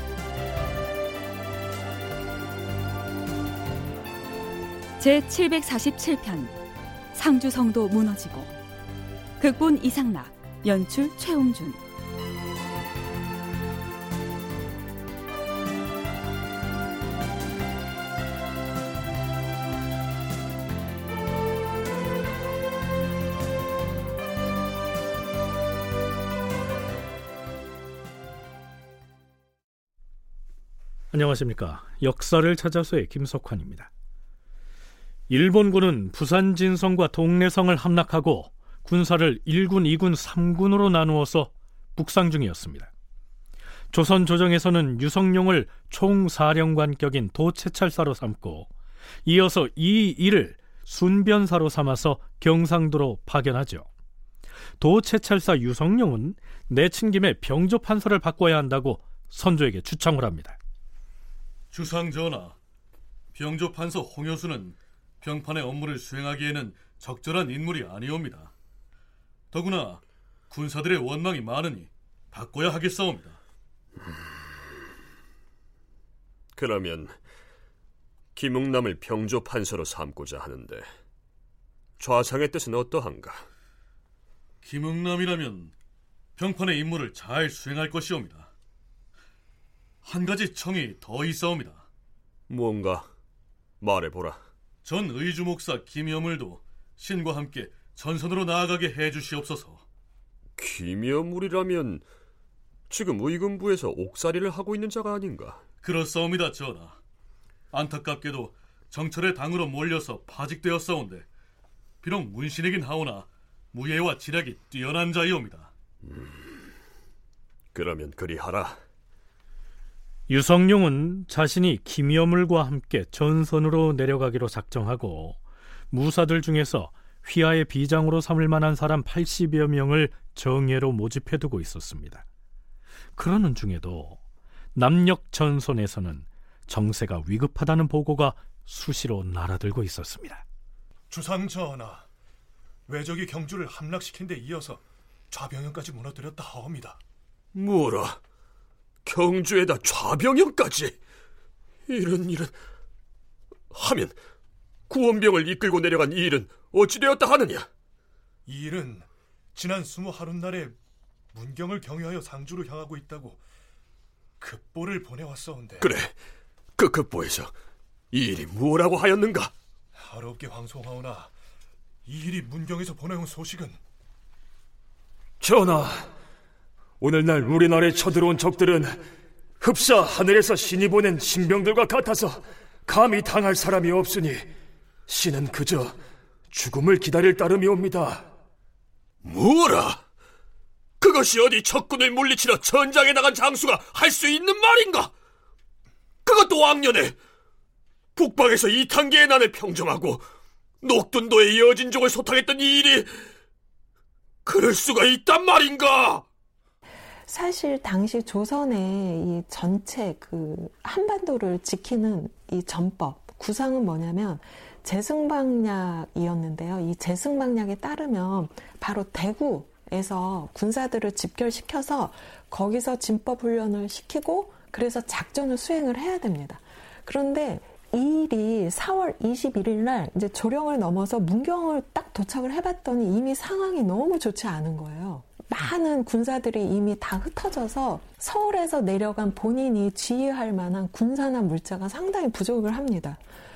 제 747편 상주성도 무너지고. 극본 이상락 연출 최홍준 안녕하십니까. 역사를 찾아서의 김석환입니다. 일본군은 부산 진성과 동래성을 함락하고 군사를 1군, 2군, 3군으로 나누어서 북상 중이었습니다. 조선 조정에서는 유성룡을 총사령관격인 도채찰사로 삼고 이어서 이 일을 순변사로 삼아서 경상도로 파견하죠. 도채찰사 유성룡은 내친 김에 병조 판서를 바꿔야 한다고 선조에게 추청을 합니다. 주상 전하, 병조 판서 홍효수는 병판의 업무를 수행하기에는 적절한 인물이 아니옵니다. 더구나 군사들의 원망이 많으니 바꿔야 하겠사옵니다. 그러면 김웅남을 병조 판서로 삼고자 하는데 좌상의 뜻은 어떠한가? 김응남이라면 병판의 임무를 잘 수행할 것이옵니다. 한 가지 청이 더 있사옵니다. 무언가 말해보라. 전 의주 목사 김여물도 신과 함께 전선으로 나아가게 해주시옵소서. 김여물이라면 지금 의금부에서 옥살이를 하고 있는 자가 아닌가? 그렇사옵니다, 전하. 안타깝게도 정철의 당으로 몰려서 파직되었사온데 비록 문신이긴 하오나 무예와 지략이 뛰어난 자이옵니다. 그러면 그리하라. 유성룡은 자신이 김여물과 함께 전선으로 내려가기로 작정하고 무사들 중에서 휘하의 비장으로 삼을 만한 사람 80여 명을 정예로 모집해두고 있었습니다. 그러는 중에도 남녘 전선에서는 정세가 위급하다는 보고가 수시로 날아들고 있었습니다. 주상 전하, 외적이 경주를 함락시킨 데 이어서 좌병현까지 무너뜨렸다 하옵니다. 뭐라? 경주에다 좌병형까지? 이런 일은 하면 구원병을 이끌고 내려간 이 일은 어찌되었다 하느냐? 이 일은 지난 스무 하룻날에 문경을 경유하여 상주로 향하고 있다고 급보를 보내왔사온데 그래, 그 급보에서 이 일이 무엇라고 하였는가? 하롭게 황송하오나 이 일이 문경에서 보내온 소식은 전하, 오늘날 우리나라에 쳐들어온 적들은 흡사 하늘에서 신이 보낸 신병들과 같아서 감히 당할 사람이 없으니 신은 그저 죽음을 기다릴 따름이옵니다. 뭐라? 그것이 어디 적군을 물리치러 전장에 나간 장수가 할 수 있는 말인가? 그것도 왕년에 북방에서 이탄계의 난을 평정하고 녹둔도의 여진족을 소탕했던 이 일이 그럴 수가 있단 말인가? 사실 당시 조선의 이 전체 그 한반도를 지키는 이 전법 구상은 뭐냐면 제승방략이었는데요. 이 제승방략에 따르면 바로 대구에서 군사들을 집결시켜서 거기서 진법 훈련을 시키고 그래서 작전을 수행을 해야 됩니다. 그런데 이 일이 4월 21일 날 이제 조령을 넘어서 문경을 딱 도착을 해봤더니 이미 상황이 너무 좋지 않은 거예요. 많은 군사들이 이미 다 흩어져서 서울에서 내려간 본인이 지휘할 만한 군사나 물자가 상당히 부족을 합니다.